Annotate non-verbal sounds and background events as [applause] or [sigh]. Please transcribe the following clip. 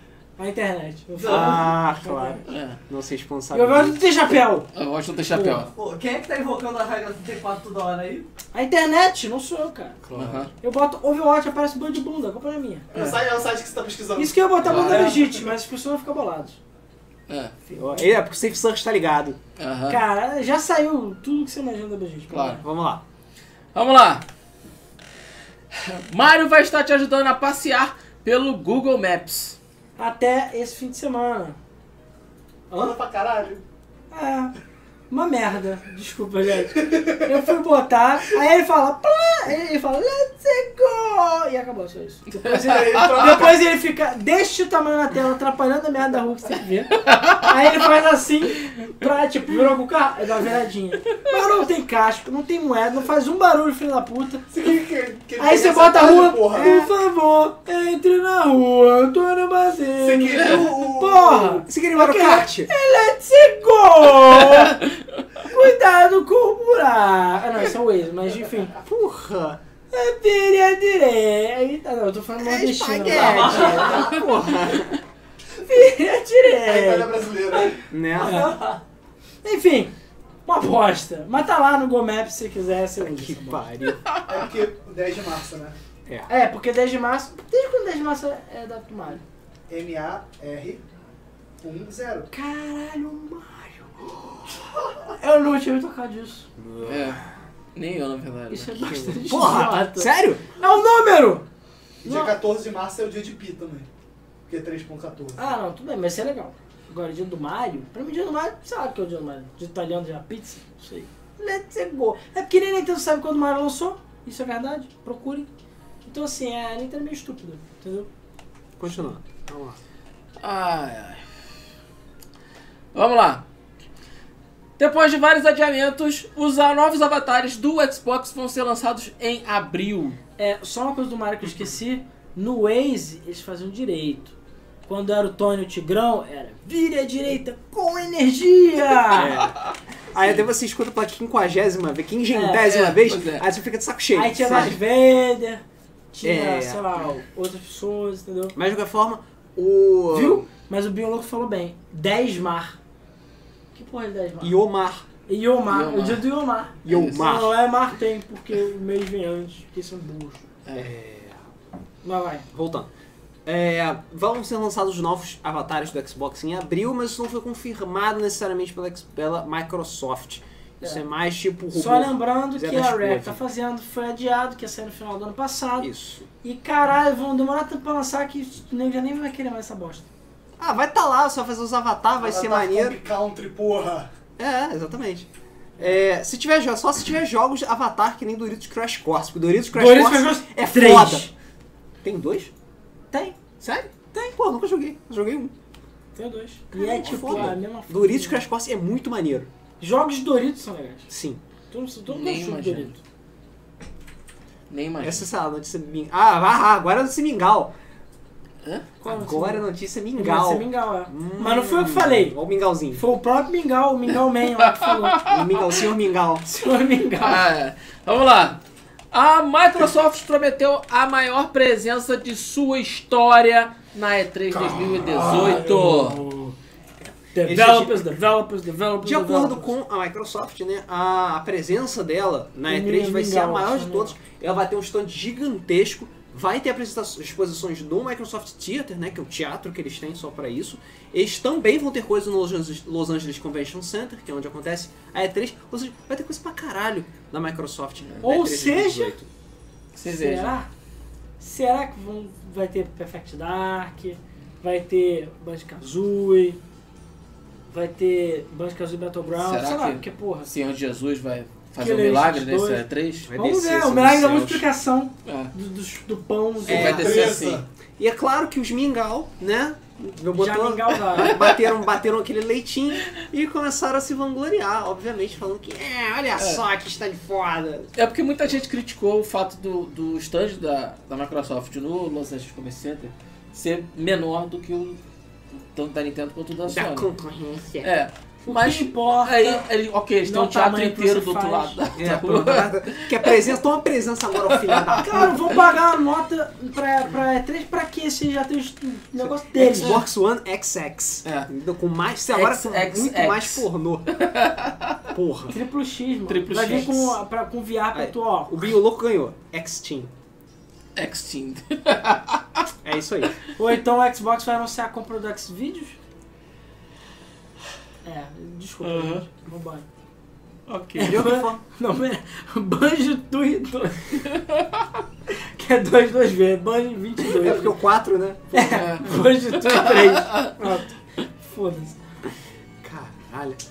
na Ah, internet. Eu falo. Ah, claro. É, Não sei E o responsável. Overwatch tem chapéu. o Overwatch não tem chapéu. Pô, quem é que tá invocando a regra 34 toda hora aí? A internet, não sou eu, cara. Aham. Eu boto Overwatch, aparece bando de bunda, a culpa não é minha. É o site- é o site que você tá pesquisando. Isso que eu ia botar banda Ah, é. legítima, mas as pessoas vão ficar boladas. É, É, porque o Safe Search tá ligado. aham. Cara, já saiu tudo que você imagina da Bajit. Claro. Vamos lá. Vamos lá. Mário vai estar te ajudando a passear pelo Google Maps. Até esse fim de semana. Manda pra caralho. É, uma merda. Desculpa, gente. Eu fui botar, aí ele fala, plá, ele ele fala, let's go! E acabou, só isso. Depois ele, [laughs] depois ele fica deste tamanho na tela, atrapalhando a merda da rua que você vê. Aí ele faz assim, pra, tipo, virou com o carro, aí dá uma viradinha. Mas não tem casco, não tem moeda, não faz um barulho, filho da puta. Você quer- quer- quer- Aí você quer bota a essa rua, É. Porra. por favor, entre na rua, eu tô no Você barzinho. queria o. o- Porra! Você queria ir Mario Kart? Let's [laughs] go! Cuidado com o buraco! Ah, não, isso é o Waze, mas enfim. Porra. Eu teria direito. Ah, não, eu tô falando nordestino. tá, né? Espaguete. [laughs] Porra. Teria A Itália direito. brasileira. Né? Enfim, uma aposta. Mas tá lá no GoMap se quiser, se eu Que pariu. É porque 10 de março, né? É, porque 10 de março. Desde quando 10 de março é da Mário? M-A-R-1-0. Caralho, Mário! Eu não tinha me tocado disso. É. Nem eu, na verdade. Isso é bastante Porra. idiota. Sério? É o número! E dia 14 de março é o dia de Pi também. Porque é 3.14. Ah, não, tudo bem, mas isso é legal. Agora, dia do Mario, pra mim, dia do Mario, sei lá o que é o dia do Mario. Dia italiano, dia pizza, não sei. Let's go. É porque nem a Nintendo sabe quando o Mario lançou, isso é verdade, procurem. Então, assim, a Nintendo é meio estúpida, entendeu? Continua. Vamos lá. Ai, ai. Vamos lá. Depois de vários adiamentos, os a- novos avatares do Xbox vão ser lançados em abril. É, só uma coisa do Mario que eu esqueci, no Waze eles faziam direito. Quando era o Tony o Tigrão, era vire à direita com energia! Aí até você escuta pela quinquagésima vez, quinquagésima É, é, vez, pois é. aí você fica de saco cheio. Aí tinha sabe? Darth Vader, tinha, É. sei lá, outras pessoas, entendeu? Mas de qualquer forma, o. Viu? Mas o Bioloco falou bem. 10 mar. Que porra é 10 mar? Iomar. Iomar. Iomar. O dia do Iomar. Iomar. Não, é mar tem, porque o mês vem antes, porque são burros. É. Vai, vai. Voltando. É, vão ser lançados os novos avatares do Xbox em abril, mas isso não foi confirmado necessariamente pela, X- pela Microsoft. Isso é, É. mais tipo rumor. Só lembrando Zé que das a Rare coisas. tá fazendo, foi adiado, que ia sair no final do ano passado. Isso. E caralho, vão demorar tanto pra lançar que o nego já nem vai querer mais essa bosta. Ah, vai tá lá, só fazer os avatar, vai ser maneiro. tá Country, porra. É, exatamente. É, se tiver jo- só se tiver jogos de avatar que nem Doritos Crash Course, porque Doritos Crash Doritos Course Crash Course é três. foda. Tem dois? Tem. Sério? Tem. Pô, nunca joguei. Só Joguei um. Tenho dois. e Cara, é que tipo foda. a mesma forma. Doritos Crash Course é muito maneiro. Jogos de Doritos são legais. Sim. Todo todo mundo Nem chupa imagino. Doritos. Nem mais. Essa sei lá, notícia ming... Ah, ah, ah, agora é notícia mingau. Qual é o nome Agora é desse notícia mingau? mingau. Esse mingau, é. Hum. Mas não foi eu que falei. Olha o mingauzinho. Foi o próprio mingau, o mingau man lá que falou. O mingau, senhor mingau. Senhor mingau. Ah, é. vamos lá. A Microsoft prometeu a maior presença de sua história na E3 2018. Developers, tipo, developers, developers. De acordo com a Microsoft, né, a a presença dela na O E3 vai ser a mingau, maior de mingau. todos. Ela vai ter um stand gigantesco, vai ter apresenta- exposições do Microsoft Theater, né, que é o teatro que eles têm só pra isso. Eles também vão ter coisa no Los Angeles, Los Angeles Convention Center, que é onde acontece a E3. Ou seja, vai ter coisa pra caralho da Microsoft. na Ou E3 de seja, 2018. Vocês vejam. Será? Será que vão, vai ter Perfect Dark? Vai ter Banjo-Kazooie? Vai ter Banjo-Kazooie Battlegrounds? Será sei lá, que- porque porra. O Senhor Jesus vai fazer um Aquele milagre Jesus nesse dois. E3? Vai Vamos descer ver, o sobre milagre os da céus. multiplicação Ah, do, do- do pão. do- Vai Já descer Pensa. assim. E é claro que os mingau, né, botou, mingauzaram. bateram, bateram aquele leitinho e começaram a se vangloriar, obviamente, falando que é, olha só que está de foda. É porque muita gente criticou o fato do, do stand da, da Microsoft no Los Angeles Commerce Center ser menor do que o tanto da Nintendo quanto da Da Sony. concorrência. É, O mas que importa aí, ele, ok, eles têm não um teatro tamanho que inteiro você do outro lado faz. da, É, da pô, rua. que apresenta, toma presença agora ao filho [laughs] da Cara, vão pagar a nota pra, pra E3 pra que se já tem o negócio deles? Xbox One XX. É. Entendeu? Com mais. se Agora com XX. muito mais pornô. Porra. Triplo X, mano. Triplo Vai vir X. com, pra, com VR pra Aí. tu, ó. O Binho Louco ganhou. X-Team. [laughs] Extinct. É isso aí. Ou então o Xbox vai anunciar a compra do Xvideos? É, desculpa, Aham. gente. Vambora. Ok. [laughs] De outra forma, Não, pera. Banjo Tui 2. [laughs] que é 2, 2V. Banjo É 22. porque o 4, né? Banjo Tui 3. Pronto. Foda-se. Caralho.